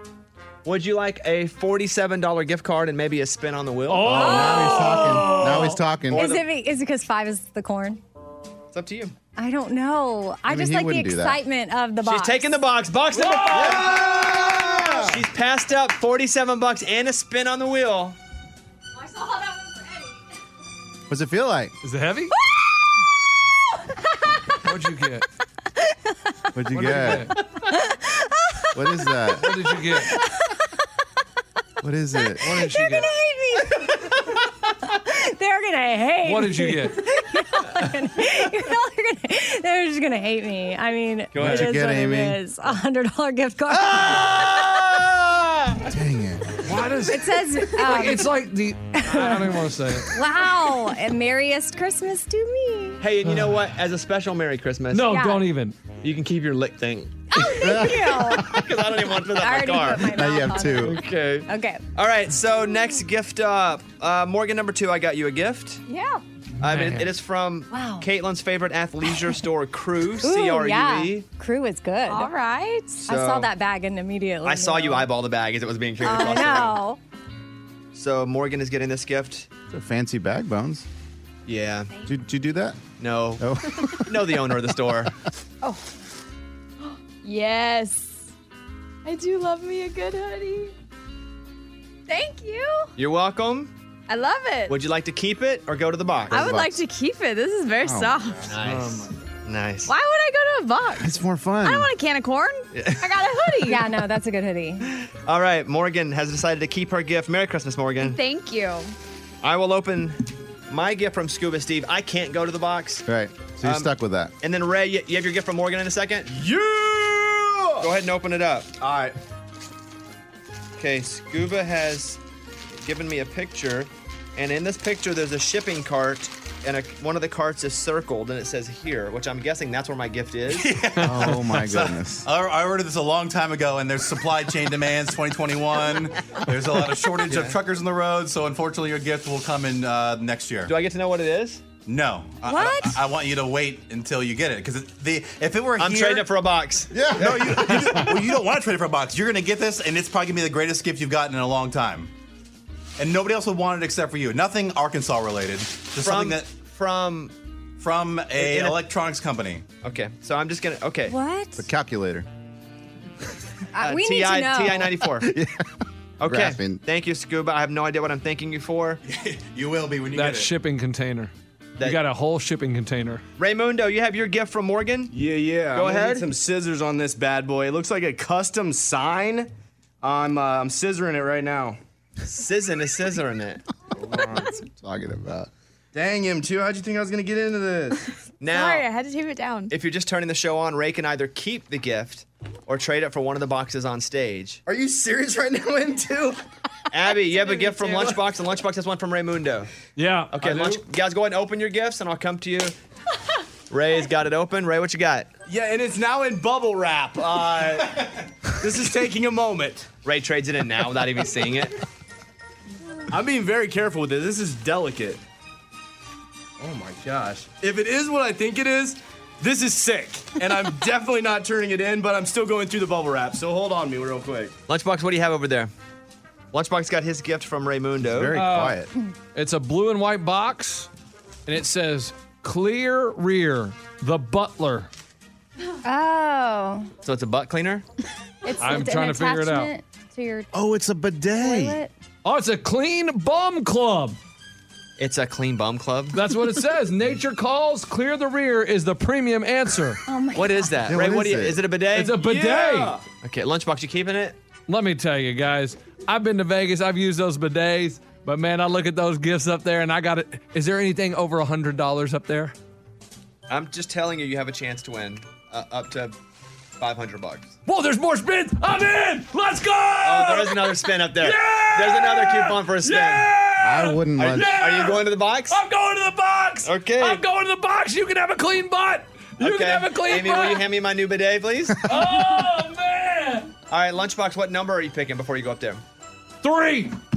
Would you like a forty-seven dollar gift card and maybe a spin on the wheel? Oh. Now he's talking. Now he's Is talking. it be- is it because five is the corn? It's up to you. I don't know. I, mean, just he like the wouldn't do that. excitement of the box. She's taking the box. Box number five. She's passed up 47 bucks and a spin on the wheel. What's it feel like? Is it heavy? What'd you get? What'd you What get? did you get? What is that? What did you get? What is it? What did you They're get? gonna hate me. They're gonna hate. What did you me. get? You're all gonna, they're just gonna hate me. I mean, Go ahead. it is Get what Amy. Ah! it is. A hundred dollar gift card. Ah! Dang it. Why does It says, um, It's like the. I don't even want to say it. "Wow, and merriest Christmas to me." Hey, and you know what? As a special Merry Christmas, No, Yeah. don't even. you can keep your lick thing. Thank you. I Because I don't even want to put that already in my car. put my Now you mouth have on it. two. okay. Okay. All right, so next gift up. Uh, Morgan, number two, I got you a gift. Yeah. Um, it, it is from Wow. Caitlin's favorite athleisure store, Crew, C R U yeah. E. Crew is good. All right. I saw So- that bag and immediately. I saw you knew. eyeball the bag as it was being carried I across the room. know. So Morgan is getting this gift. It's a fancy bag, Bones. Yeah. Did, did you do that? Oh. No. No. know the owner of the store. Yes. I do love me a good hoodie. Thank you. You're welcome. I love it. Would you like to keep it or go to the box? I would like to keep it. This is very Oh, soft. nice. nice. Why would I go to a box? It's more fun. I don't want a can of corn. I got a hoodie. Yeah, no, that's a good hoodie. All right, Morgan has decided to keep her gift. Merry Christmas, Morgan. Thank you. I will open my gift from Scuba Steve. I can't go to the box. Um, Right. So you're stuck with that. And then Ray, you, you have your gift from Morgan in a second. Yeah. Go ahead and open it up. All right. Okay, Scuba has given me a picture, and in this picture, there's a shipping cart. And a, one of the carts is circled, and it says here, which I'm guessing that's where my gift is. Oh my goodness. I I ordered this a long time ago, and there's supply chain demands 2021. There's a lot of shortage of truckers on the road, so unfortunately, your gift will come in uh, next year. Do I get to know what it is? no, I- What? I, I want you to wait until you get it because the if it were I'm here, trading it for a box. Yeah. no, you, you, do- well, you don't want to trade it for a box. You're gonna get this, and it's probably gonna be the greatest gift you've gotten in a long time. And nobody else would want it except for you. Nothing Arkansas related. Just from something that from from a In a- electronics company. Okay, so I'm just gonna. Okay, What? It's a calculator. Uh, we TI, need to know. TI 94. Okay. Graphing. Thank you, Scuba. I have no idea what I'm thanking you for. you will be when That shipping container. you got a whole shipping container. Raymundo, you have your gift from Morgan? Yeah, yeah. Go I'm gonna ahead. get some scissors on this bad boy. It looks like a custom sign. I'm uh, I'm scissoring it right now. Scissoring is scissoring it. That's what I'm talking about. Dang him, too. How'd you think I was gonna get into this? Now, Sorry, I had to tape it down. if you're just turning the show on, Ray can either keep the gift or trade it for one of the boxes on stage. Are you serious right now, M2? Abby, you have a gift from Lunchbox, and Lunchbox has one from Raymundo. Yeah. Okay, I do. lunch, guys, go ahead and open your gifts, and I'll come to you. Ray's got it open. Ray, what you got? Yeah, and it's now in bubble wrap. Uh, this is taking a moment. Ray trades it in now without even seeing it. I'm being very careful with this. This is delicate. Oh my gosh. If it is what I think it is, this is sick. And I'm definitely not turning it in, but I'm still going through the bubble wrap. So hold on me real quick. Lunchbox, what do you have over there? Lunchbox got his gift from Raymundo. very Uh, quiet. It's a blue and white box, and it says Clear Rear, the butler. Oh. So it's a butt cleaner? It's, I'm it's trying an to figure it out. attachment To your Oh, it's a bidet. toilet. Oh, it's a clean bum club. It's a clean bum club. That's what it says. Nature calls. Clear the rear is the premium answer. Oh my What is that? Yeah, Ray, what what is do you, it? is it a bidet? It's a bidet. Yeah. okay, Lunchbox, you keeping it? Let me tell you guys, I've been to Vegas. I've used those bidets, but man, I look at those gifts up there, and I got it. Is there anything over a hundred dollars up there? I'm just telling you, you have a chance to win uh, up to 500 bucks. Whoa, there's more spins. I'm in. Let's go. Oh, there is another spin up there. There's another coupon for a spin. I wouldn't Are, want. you, Yeah! are you going to the box? I'm going to the box. Okay. I'm going to the box. You can have a clean butt. You okay. can have a clean Amy, butt. will you hand me my new bidet, please? All oh man. right, Lunchbox, what number are you picking before you go up there? Three.